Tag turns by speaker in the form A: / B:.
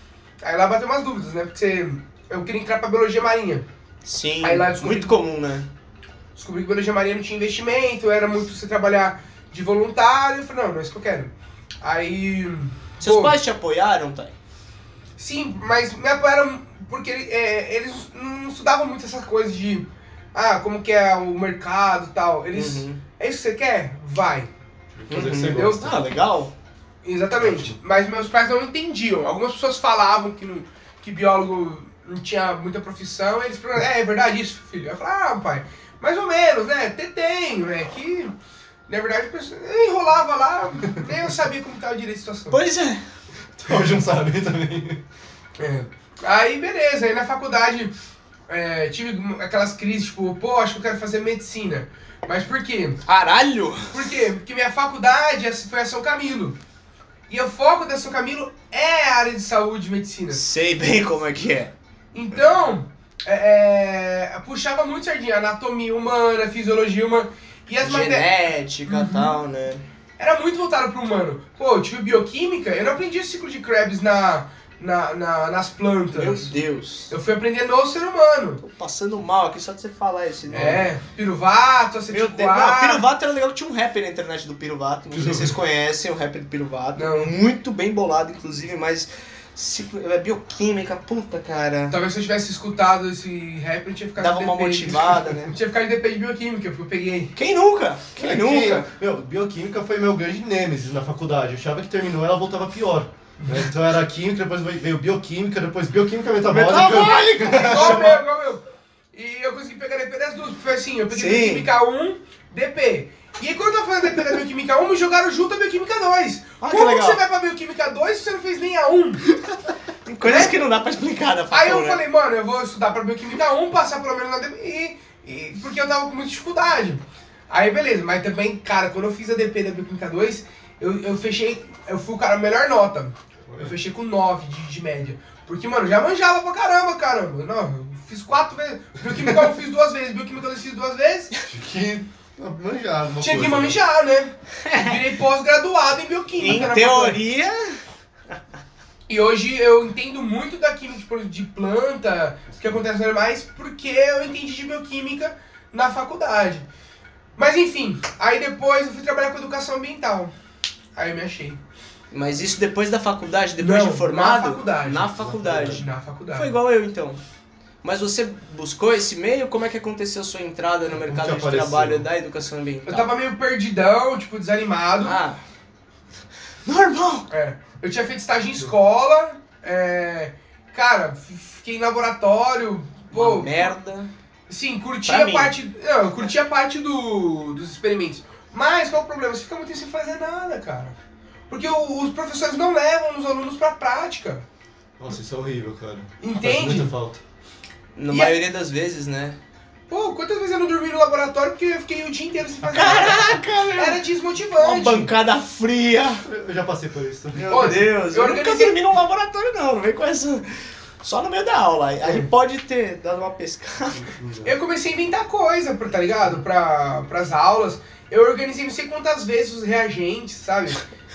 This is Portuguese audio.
A: Aí lá bateu umas dúvidas, né? Porque você- eu queria entrar pra biologia marinha.
B: Sim,
A: Aí lá descobri-
B: muito comum, né?
A: Descobri que biologia marinha não tinha investimento, era muito você trabalhar de voluntário. Eu falei, não, não é isso que eu quero. Aí.
B: Seus
A: pô,
B: pais te apoiaram, Thay?
A: Sim, mas me apoiaram porque é, eles não estudavam muito essa coisa de ah, como que é o mercado e tal. Eles.
B: Uhum.
A: É isso que você quer? Vai.
C: Fazer o que você
A: Uhum. Eu-
C: gosta.
B: Ah, legal.
A: Exatamente. Mas meus pais não entendiam. Algumas pessoas falavam que, não- que biólogo não tinha muita profissão, e eles perguntavam, é, é verdade isso, filho? Eu falava, ah, pai, mais ou menos, né? Até tenho, né? Que na verdade a pessoa- eu enrolava lá, nem eu sabia como estava direito a situação.
B: Pois é.
C: Hoje não sabe também.
A: É. Aí, beleza, aí na faculdade é, tive aquelas crises, tipo, pô, acho que eu quero fazer medicina. Mas por quê?
B: Caralho!
A: Por quê? Porque minha faculdade é- foi a São Camilo. E o foco da São Camilo é a área de saúde e medicina.
B: Sei bem como é que é.
A: Então, é, é, puxava muito sardinha, anatomia humana, fisiologia humana. E as matérias.
B: Genética e tal, né?
A: Era muito voltado pro humano. Pô, eu tive bioquímica, eu não aprendi o ciclo de Krebs na, na, na- nas plantas.
B: Meu Deus.
A: Eu fui aprender no ser humano.
B: Tô passando mal aqui só de você falar esse nome.
A: É, tipo, ah. piruvato,
B: Meu
A: acetilcoa.
B: Deus. Não, Piruvato era legal que tinha um rapper na internet do Piruvato. Não sei se vocês conhecem o rapper do Piruvato.
A: Não.
B: Muito bem bolado, inclusive, mas. ciclo- É bioquímica, puta cara.
A: Talvez se eu tivesse escutado esse rap, eu tinha ficado
B: Dava
A: de
B: uma
A: DP.
B: motivada,
A: Eu
B: né?
A: tinha ficado de DP de bioquímica, porque eu peguei.
B: Quem nunca? Quem
C: É,
B: nunca?
C: Meu, bioquímica foi meu grande nêmesis na faculdade. Eu achava que terminou, ela voltava pior. né? Então era química, depois veio bioquímica, depois bioquímica
A: Tá
C: metabólica.
A: Igual o meu, igual o meu. E eu consegui pegar DP das duas, porque foi assim, eu peguei
B: Sim.
A: bioquímica 1, DP. E aí, quando eu tava fazendo DP da bioquímica 1, me jogaram junto a bioquímica 2.
B: Ah, que
A: Como
B: legal.
A: você vai pra bioquímica 2 se você não fez nem a 1?
B: Tem coisas que não dá pra explicar da
A: Aí eu
B: faculdade.
A: falei, mano, eu vou estudar pra bioquímica 1, passar pelo menos na DP, e, e- porque eu tava com muita dificuldade. Aí beleza, mas também, cara, quando eu fiz a DP da bioquímica 2, eu, eu fechei, eu fui o cara a melhor nota. Eu fechei com 9 de, de média. Porque, mano, eu já manjava pra caramba, caramba. Não, eu fiz quatro vezes. Bioquímica 1 eu fiz duas vezes, bioquímica 2 eu fiz duas vezes.
C: Que manjava. uma
A: Tinha que
C: coisa.
A: manjar, né? Eu Virei pós-graduado em bioquímica.
B: Em
A: na faculdade.
B: teoria,
A: E hoje eu entendo muito da química tipo, de planta, o que acontece nos animais, porque eu entendi de bioquímica na faculdade. Mas enfim, aí depois eu fui trabalhar com educação ambiental. Aí eu me achei.
B: Mas isso depois da faculdade, depois
A: Não,
B: de formado?
A: Na faculdade.
B: Na faculdade.
A: Na faculdade.
B: Foi igual eu então. Mas você buscou esse meio? Como é que aconteceu a sua entrada no mercado de
C: apareceu.
B: trabalho da educação ambiental?
A: Eu tava meio perdidão, tipo, desanimado.
B: Ah. Normal!
A: É. Eu tinha feito estágio em escola. é, Cara, f- fiquei em laboratório. Pô,
B: Uma merda.
A: Sim, curti
B: Pra
A: a
B: mim.
A: parte. Não, eu curti a parte do, dos experimentos. Mas qual o problema? Você fica muito sem fazer nada, cara. Porque o- os professores não levam os alunos pra prática.
C: Nossa, isso é horrível, cara. Faz
A: Entende?
C: muita falta.
B: Na
A: E
B: maioria das vezes, né?
A: Pô, quantas vezes eu não dormi no laboratório porque eu fiquei o dia inteiro sem fazer
B: Caraca,
A: nada? Era
B: Uma
A: desmotivante.
B: bancada fria!
C: Eu já passei por isso.
B: Meu
A: Olha,
B: Deus,
A: eu
B: eu, nunca
A: organizei-
B: dormi num laboratório, não. Não vem com essa. Só no meio da aula. Aí aí
A: É.
B: pode ter dado uma pescada.
A: Eu comecei a inventar coisa, pra- tá ligado? Pra, pras aulas. Eu organizei não sei quantas vezes os reagentes, sabe?